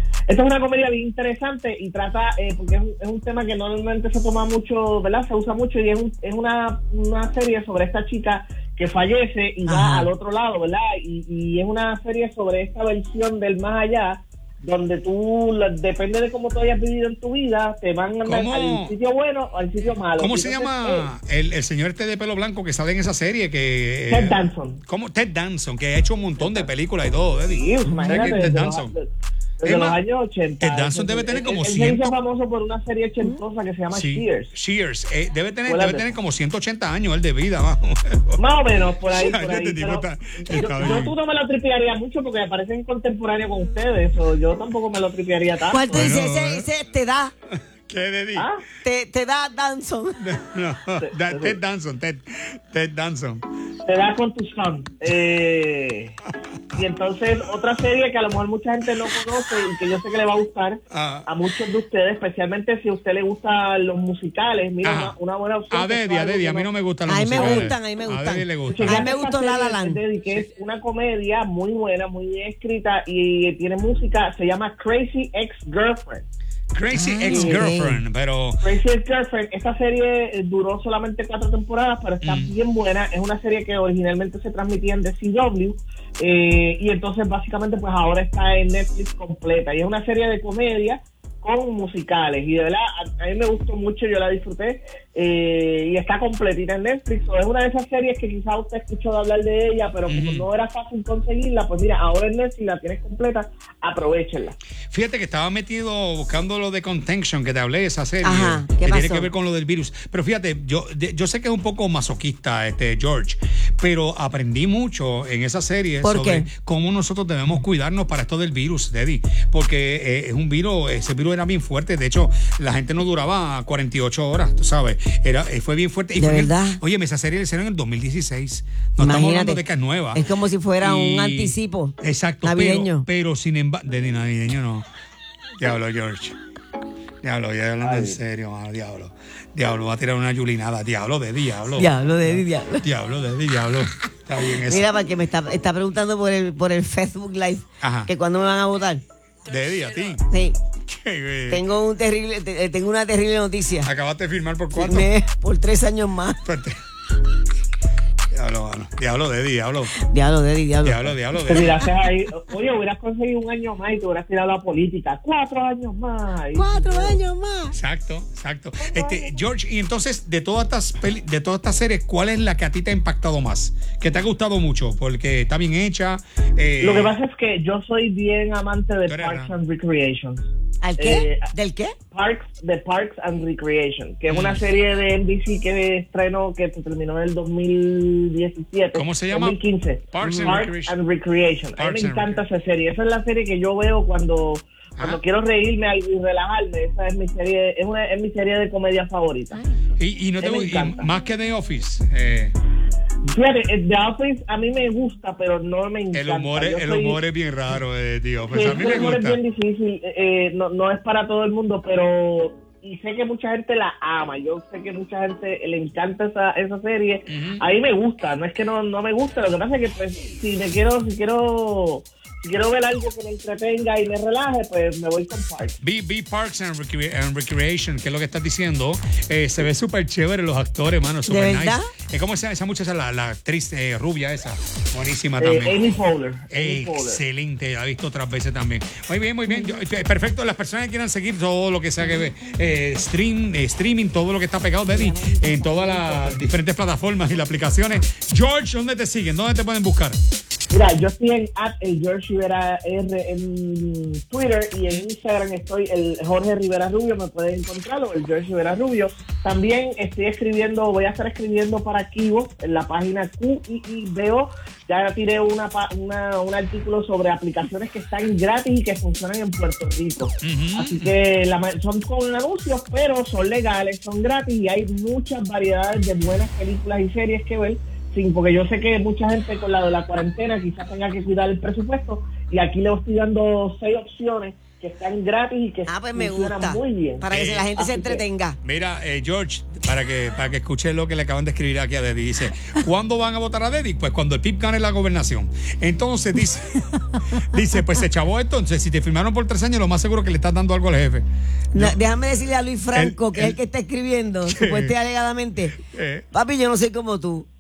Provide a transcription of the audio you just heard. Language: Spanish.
Esta es una comedia bien interesante y trata, eh, porque es un, es un tema que normalmente se toma mucho, ¿verdad? Se usa mucho y es, un- es una, una serie sobre esta chica que fallece y Ajá. va al otro lado, ¿verdad? Y, y es una serie sobre esta versión del más allá, donde tú, la- depende de cómo tú hayas vivido en tu vida, te van a mandar ¿Cómo? al sitio bueno o al sitio malo. ¿Cómo Y se entonces, llama el, el señor este de pelo blanco que sale en esa serie? Que, eh, eh, Ted Danson. ¿Cómo? Ted Danson, que ha hecho un montón de películas y todo, Eddie. eh, Sí, O sea, imagínate, que desde Ted los- Danson. desde Es los más, años 80. Ted Danson debe tener Él- como él- él se hizo 100. famoso por una serie ochentosa que se llama Sí, Cheers. Shears. Eh, debe, tener, debe Acuérdate. tener como 180 años él de vida, vamos. Más o menos, por ahí. Ya, por yo ahí, te digo, pero está- yo, está yo bien. tú no me lo tripearía mucho porque me parecen contemporáneos con ustedes. O yo tampoco me lo tripearía tanto. ¿Cuál tú dices? Bueno, Ese, ese te da. ¿Qué le di? ¿Ah? Te, te da Danson. No, da- Ted Danson, Ted, Ted Danson. te da contusión. Eh, y entonces, otra serie que a lo mejor mucha gente no conoce y que yo sé que le va a gustar Ah. a muchos de ustedes, especialmente si a usted le gustan los musicales. Mira, Ajá. una, una buena opción. A que Dedi, sea a algo Dedi, que a mí no me gustan los A mí me musicales. gustan, a mí me A Dedi gustan. le Sí, gusta. A mí ya me esta gustó serie La La de Land. Dedi, que es una comedia muy buena, muy bien escrita y tiene música, se llama Crazy Ex Girlfriend. Crazy Ah, Ex Girlfriend, pero Crazy Ex Girlfriend, esta serie eh, duró solamente cuatro temporadas, pero está bien buena. Es una serie que originalmente se transmitía en DCW eh, y entonces básicamente pues ahora está en Netflix completa. Y es una serie de comedia con musicales y de verdad a, a mí me gustó mucho, yo la disfruté eh, y está completita en Netflix. O es una de esas series que quizás usted escuchó hablar de ella, pero como Ujú. no era fácil conseguirla, pues mira, ahora en Netflix la tienes completa, aprovechenla. fíjate que estaba metido buscando lo de Contention, que te hablé de esa serie, Ajá, ¿qué que tiene pasó? que ver con lo del virus. Pero fíjate, yo, de- yo sé que es un poco masoquista, este George, pero aprendí mucho en esa serie ¿Por sobre qué? cómo nosotros debemos cuidarnos para esto del virus, Teddy, porque eh, es un virus, ese virus era bien fuerte, de hecho, la gente no duraba 48 horas, tú sabes, era, eh, fue bien fuerte. ¿De fue en el- verdad? Oye, esa serie la hicieron en el 2016, no estamos hablando de que es nueva. Es como si fuera Y- un anticipo. Exacto, pero, Navideño. pero sin embargo, de navideño no. Diablo, George. Diablo, ya hablando en serio, mano, diablo. Diablo, va a tirar una yulinada. Diablo de diablo. Diablo de diablo. Diablo de diablo. Está bien eso. Mira, porque me está, está preguntando por el, por el Facebook Live Ajá. que cuándo me van a votar. Dedi, a ti. Sí. Qué bien. Tengo un terrible, te- eh, tengo una terrible noticia. Acabaste de firmar por cuánto. Firmé por tres años más. Espérate. Diablo, mano. Diablo de diablo. Diablo, Dedi, diablo. Diablo, diablo Te de miraste ahí, oye, hubieras conseguido un año más y te hubieras tirado a la política. Cuatro años más. Y- Cuatro años más. Exacto, exacto. Este, George, y entonces, de todas estas peli- de todas estas series, ¿cuál es la que a ti te ha impactado más? Que te ha gustado mucho, porque está bien hecha. eh, Lo que pasa es que yo soy bien amante de Tú eres Parks raro. and Recreations. ¿Al qué? Eh, ¿Del qué? Parks, de Parks and Recreation, que es una Mm. serie de NBC que estrenó, que se terminó en el 2017. ¿Cómo se llama? 2015. Parks and Recreation. and Recreation. A mí Parks me and encanta esa serie. Esa es la serie que yo veo cuando, Ah. cuando quiero reírme y relajarme. Esa es mi serie, es, una, es mi serie de comedia favorita. Y, y no A mí te me gu- y encanta. más que The Office. eh, Fíjate, eh, The Office a mí me gusta, pero no me encanta. el humor, es- Yo el soy- humor es bien raro de The Office. sí, a mí el me humor gusta. es bien difícil, eh, eh, no, no es para todo el mundo, pero... Y sé que mucha gente la ama, yo sé que mucha gente le encanta esa, esa serie. A mí me gusta, no es que no, no me gusta, lo que pasa es que pues, si me quiero... Si quiero si quiero ver algo que me entretenga y me relaje, pues me voy con Parks. Vi- vi Parks and, Recre- and Recreation, que es lo que estás diciendo. eh, se ve súper chévere los actores, mano. Super verdad? nice. Eh, ¿Cómo se llama esa muchacha? La, la actriz eh, rubia esa. Buenísima Eh, Ah, también. Amy Poehler. Amy Poehler. Excelente, la he visto otras veces también. Muy bien, muy bien. Yo- eh, perfecto, las personas que quieran seguir todo lo que sea que ve, eh, stream, eh, streaming, todo lo que está pegado, Daddy, en todas las diferentes plataformas y las aplicaciones. George, ¿dónde te siguen? ¿Dónde te pueden buscar? Mira, yo estoy en at el George Rivera R en Twitter y en Instagram estoy el Jorge Rivera Rubio, me pueden encontrar o el George Rivera Rubio. También estoy escribiendo, voy a estar escribiendo para Kibo en la página QIIBO. Ya tiré una, pa- una- un artículo sobre aplicaciones que están gratis y que funcionan en Puerto Rico. Así que la ma- son con anuncios, pero son legales, son gratis y hay muchas variedades de buenas películas y series que ver. Sí, porque yo sé que mucha gente con la de la cuarentena quizás tenga que cuidar el presupuesto y aquí le estoy dando seis opciones que están gratis y que Ah, pues me funcionan gusta. muy bien. Para que la gente se Así que- entretenga. Mira, eh, George, para que, para que escuches lo que le acaban de escribir aquí a Deddy, dice, ¿cuándo van a votar a Deddy? Pues cuando el PIB gane la gobernación. Entonces dice, dice, pues se chavó esto, entonces si te firmaron por tres años, lo más seguro es que le estás dando algo al jefe. No, déjame decirle a Luis Franco, El- que es el- el que está escribiendo, supuestamente alegadamente. Eh. Papi, yo no soy como tú.